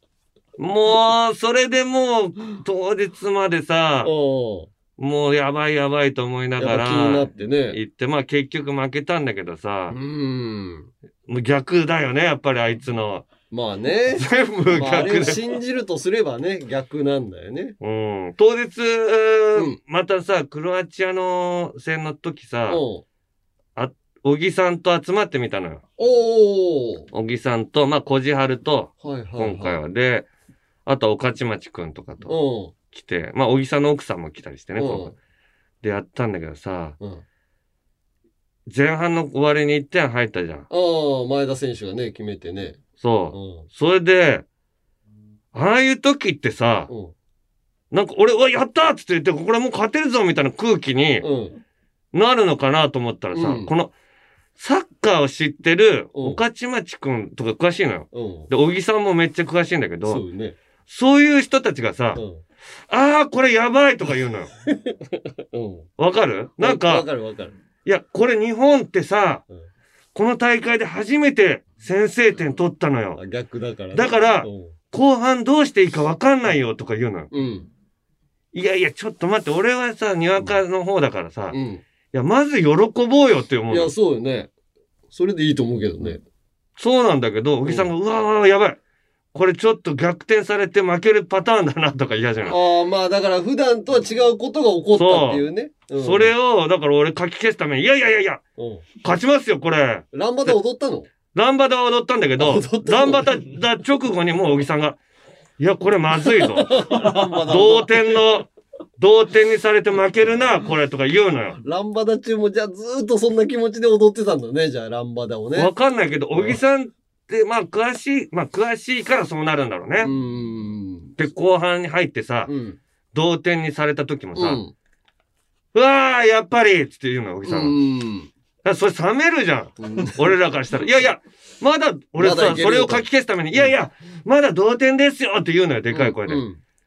もう、それでもう、当日までさ、おもうやばいやばいと思いながだから。やっぱ気にならっ、てね。行って、まあ結局負けたんだけどうさ、ん。もう逆だよね、やっぱりあいつの。まあね。全部まあ、あ 逆れをで。信じるとすればね、逆なんだよね。うん。当日、んまたさ、クロアチアの戦の時さ、お小木さんと集まってみたのよ。おー小木さんと、まあ、小路春と、はいはい、はい。今回は。で、あとは、御徒町くんとかとお来て、まあ、小木さんの奥さんも来たりしてうね、今ん回。で、やったんだけどさ、うん。うん。前半の終わりに1点入ったじゃん。ああ、前田選手がね、決めてね。うそう。ん。それで、ああいう時ってさ、うん。なんか俺、うわ、やったっつって言って、これもう勝てるぞみたいな空気に、うん。なるのかなと思ったらさ、うんこの、サッカーを知ってる、う御ん徒町くんとか詳しいのよ。うん。で、小木さんもめっちゃ詳しいんだけど、そそううね。いう人たちがさ、うん。あー、これやばいとか言うのよ。うん。わかるなんわか、かるわかる。いや、これ日本ってさうん、この大会で初めて先制点取ったのよ。あ逆だからね。だからうん後半どうしていいか分かんないよとか言うのよ。うん。いやいや、ちょっと待って、俺はさ、にわかの方だからさ、ういん。や、まず喜ぼうよって思ういのや、。そうよね。それでいいと思うけどね。そうなんだけど、小木さんが、うわうわうわ、やばい。これちょっと逆転されて負けるパターンだなとか嫌じゃない。ああ、まあだから普段とは違うことが起こったっていうね。うんそれを、だから俺書き消すために、いやいやいやいや、うん勝ちますよ、これ。ランバダ踊っ たのランバダは踊ったんだけあど踊ったの、ランバダ直後にもう小木さんが、いや、これまずい ぞ。ランバダ同点の、同点にされて負けるな、これとか言うのよ。ランバダ中もじゃあずーっとそんな気持ちで踊ってたんだね、じゃあランバダをね。わかんないけど、小木さんって、まあ、詳しい、まあ、詳しいからそうなるんだろううね。ん。で、後半に入ってさう、ん。同点にされた時もうさ、ん。うわー、やっぱりっつって言うのよ、小木うさんは。ん。だからそれ冷めるじゃん。 うん俺らからしたら。いやいや、まだ、俺まださ、いけるそよれをと書き消すために、いやいや、まだ同点ですよって言うのよ、でかい声で。ういん